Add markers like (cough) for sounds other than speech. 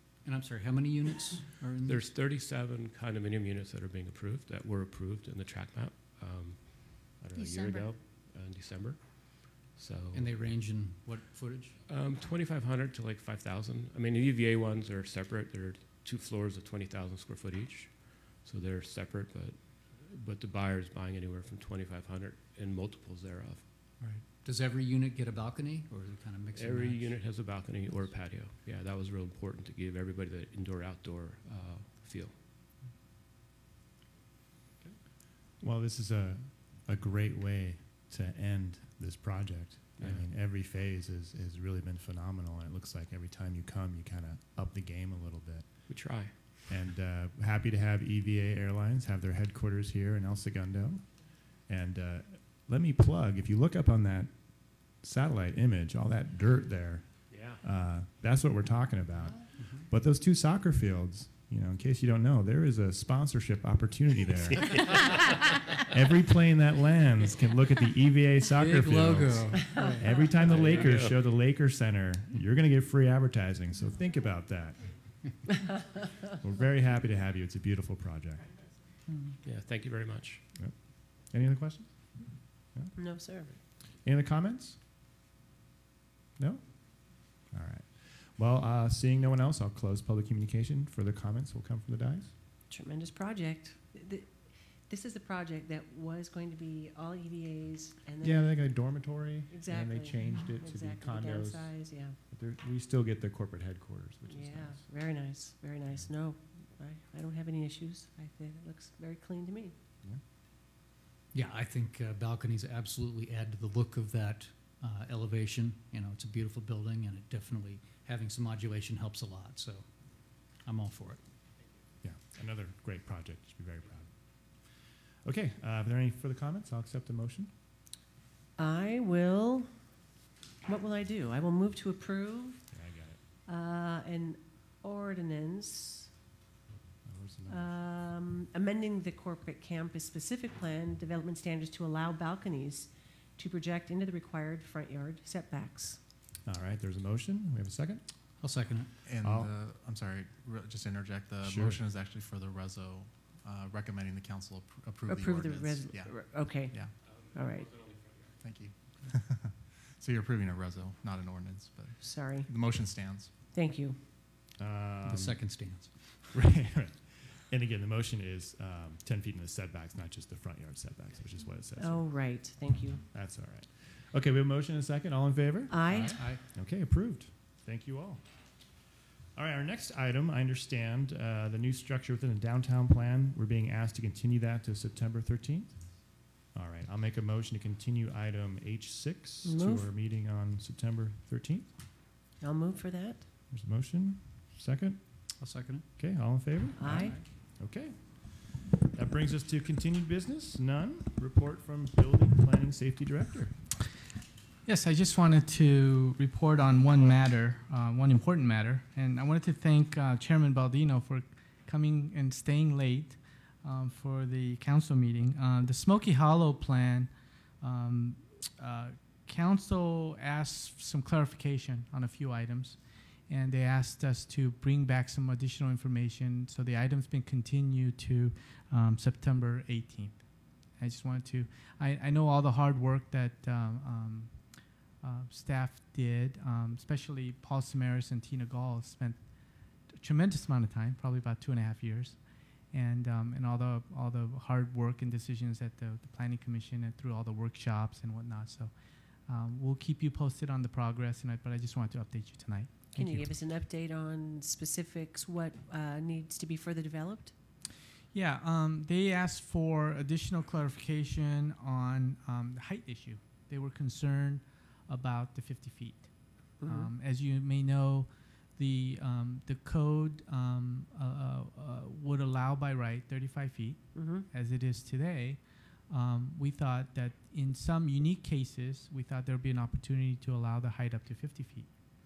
And I'm sorry, how many units are in? There's 37 condominium units that are being approved, that were approved in the track map, um, I don't know, a year December. ago, uh, in December. So, And they range in what footage? um, 2,500 to like 5,000. I mean, the UVA ones are separate. They're two floors of 20,000 square foot each. So they're separate, but, but the buyer's buying anywhere from 2,500 and multiples thereof. Right. Does every unit get a balcony or is it kind of mixed? and Every match? unit has a balcony or a patio. Yeah, that was real important to give everybody the indoor-outdoor uh, feel. Well, this is a, a great way to end this project. I Yeah. mean, every phase is, has really been phenomenal, and it looks like every time you come, you kind of up the game a little bit. We try. And uh, happy to have EVA Airlines have their headquarters here in El Segundo. And uh, let me plug if you look up on that satellite image, all that dirt there, Yeah. uh, that's what we're talking about. Mm-hmm. Mhm. But those two soccer fields, you know, in case you don't know, there is a sponsorship (laughs) opportunity there. Every plane that lands can look at the EVA soccer Big fields. (laughs) logo. Right. Every time the There you Lakers go. show the Laker Center, you're going to get free advertising. So think about that. (laughs) We're very happy to have you. It's a beautiful project. Yeah, thank you very much. Any other questions? No, sir. Any other comments? No? All right. Well, uh, seeing no one else, I'll close public communication. Further comments will come from the dais. Tremendous project. Th- This is a project that was going to be all EVAs and Yeah, then they got a dormitory, and exactly. then they changed it to be exactly the condos. downsize, yeah. But they're- we still get the corporate headquarters, which is Yeah, nice. very nice, very nice. No, I, I don't have any issues. I think it looks very clean to me. Yeah, I think uh, balconies absolutely add to the look of that uh, elevation. You know, it's a beautiful building, and it definitely, having some modulation helps a lot, so I'm all for it. Yeah, another great project. You should be very proud. of. Okay, uh, are there any further comments? I'll accept the motion. I will, what will I do? I will move to approve, Yeah, I got it. uh, an ordinance Oh, where's the Uh, number? Um, amending the corporate campus specific plan development standards to allow balconies to project into the required front yard setbacks. All right, there's a motion. We have a second. I'll second it. And I'll- uh, I'm sorry, re- just interject. The Sure. motion is actually for the reso uh, recommending the council appro- approve, Approve the the ordinance. res, yeah, okay, yeah. all right, Thank you. so you're approving a reso, not an ordinance, but sorry, the motion stands. thank you. Um, uh, The second stands. (laughs) Right, right. And again, the motion is um, 10 feet in the setbacks, not just the front yard setbacks, which is what it says. here. Oh, right, thank you. That's all right. Okay, we have a motion and a second. All in favor? Aye, Aye. Okay, approved. Thank you all. All right, our next item, I understand, uh, the new structure within the downtown plan, we're being asked to continue that to September 13th? All right, I'll make a motion to continue item H6 Move. to our meeting on September 13th. I'll move for that. There's a motion, second. I'll second it. Okay, all in favor? Uh, Aye, Okay. That brings us to continued business, none. Report from Building Planning Safety Director. Yes, I just wanted to report on one matter, uh, one important matter, and I wanted to thank uh, Chairman Baldino for coming and staying late um, for the council meeting. Uh, the Smoky Hollow plan, um, uh, council asked some clarification on a few items, and they asked us to bring back some additional information. So the item's been continued to um, September 18th. I just wanted to. I, I know all the hard work that um, um, uh, staff did, um, especially Paul Samaras and Tina Gall spent a tremendous amount of time, probably about two and a half years, and um, and all the all the hard work and decisions at the, the planning commission and through all the workshops and whatnot. So um, we'll keep you posted on the progress, and I, but I just wanted to update you tonight. can Thank you give us an update on specifics, what, uh, needs to be further developed? Yeah, um, they asked for additional clarification on um, the height issue. They were concerned about the 50 feet. Mhm. Um, as you may know, the um, the code um, uh, uh, uh, would allow by right 35 feet, Mhm. as it is today. Um, we thought that in some unique cases, we thought there would be an opportunity to allow the height up to 50 feet